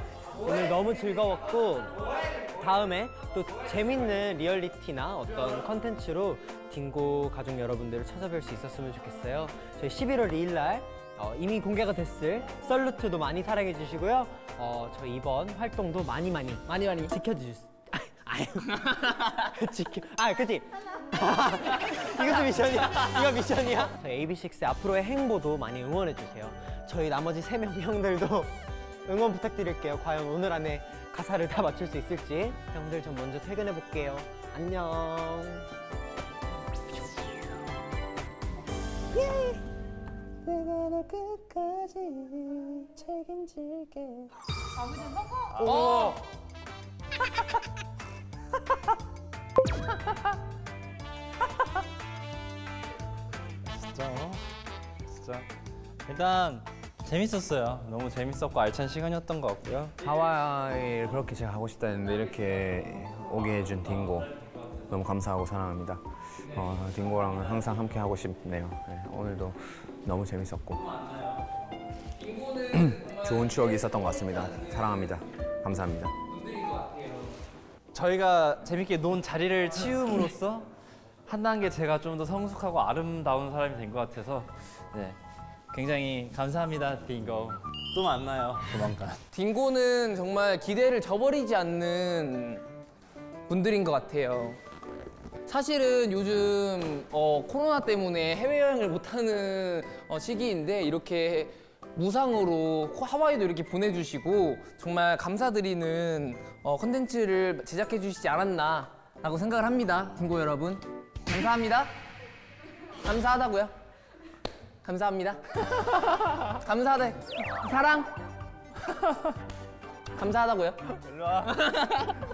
오늘 너무 즐거웠고 다음에 또 재밌는 리얼리티나 어떤 컨텐츠로 딩고 가족 여러분들을 찾아뵐 수 있었으면 좋겠어요. 저희 11월 2일 날 어, 이미 공개가 됐을 썰루트도 많이 사랑해 주시고요. 어, 저희 이번 활동도 많이 많이 많이 많이 아유 지켜 아 그치 이것도 미션이야. 이거 미션이야? 저희 AB6IX의 앞으로의 행보도 많이 응원해 주세요. 저희 나머지 세 명 형들도 응원 부탁드릴게요. 과연 오늘 안에 가사를 다 맞출 수 있을지. 형들 전 먼저 퇴근해 볼게요. 안녕. 내가 너 끝까지 책임질게. 어. 진짜 진짜 일단 재밌었어요. 너무 재밌었고 알찬 시간이었던 것 같고요. 하와이를 그렇게 제가 가고 싶다 했는데 이렇게 오게 해준 딩고 너무 감사하고 사랑합니다. 어, 딩고랑은 항상 함께 하고 싶네요. 네, 오늘도 너무 재밌었고 좋은 추억이 있었던 것 같습니다. 사랑합니다. 감사합니다. 저희가 재밌게 논 자리를 치움으로써 한 단계 제가 좀 더 성숙하고 아름다운 사람이 된 것 같아서 네. 굉장히 감사합니다 딩고 또 만나요. 조만간. 딩고는 정말 기대를 저버리지 않는 분들인 것 같아요. 사실은 요즘 어, 코로나 때문에 해외여행을 못하는 어, 시기인데 이렇게 무상으로 코- 하와이도 이렇게 보내주시고 정말 감사드리는 어, 컨텐츠를 제작해 주시지 않았나 라고 생각을 합니다. 딩고 여러분. 감사합니다. 감사하다고요. 감사합니다. 감사하다. 사랑. 감사하다고요.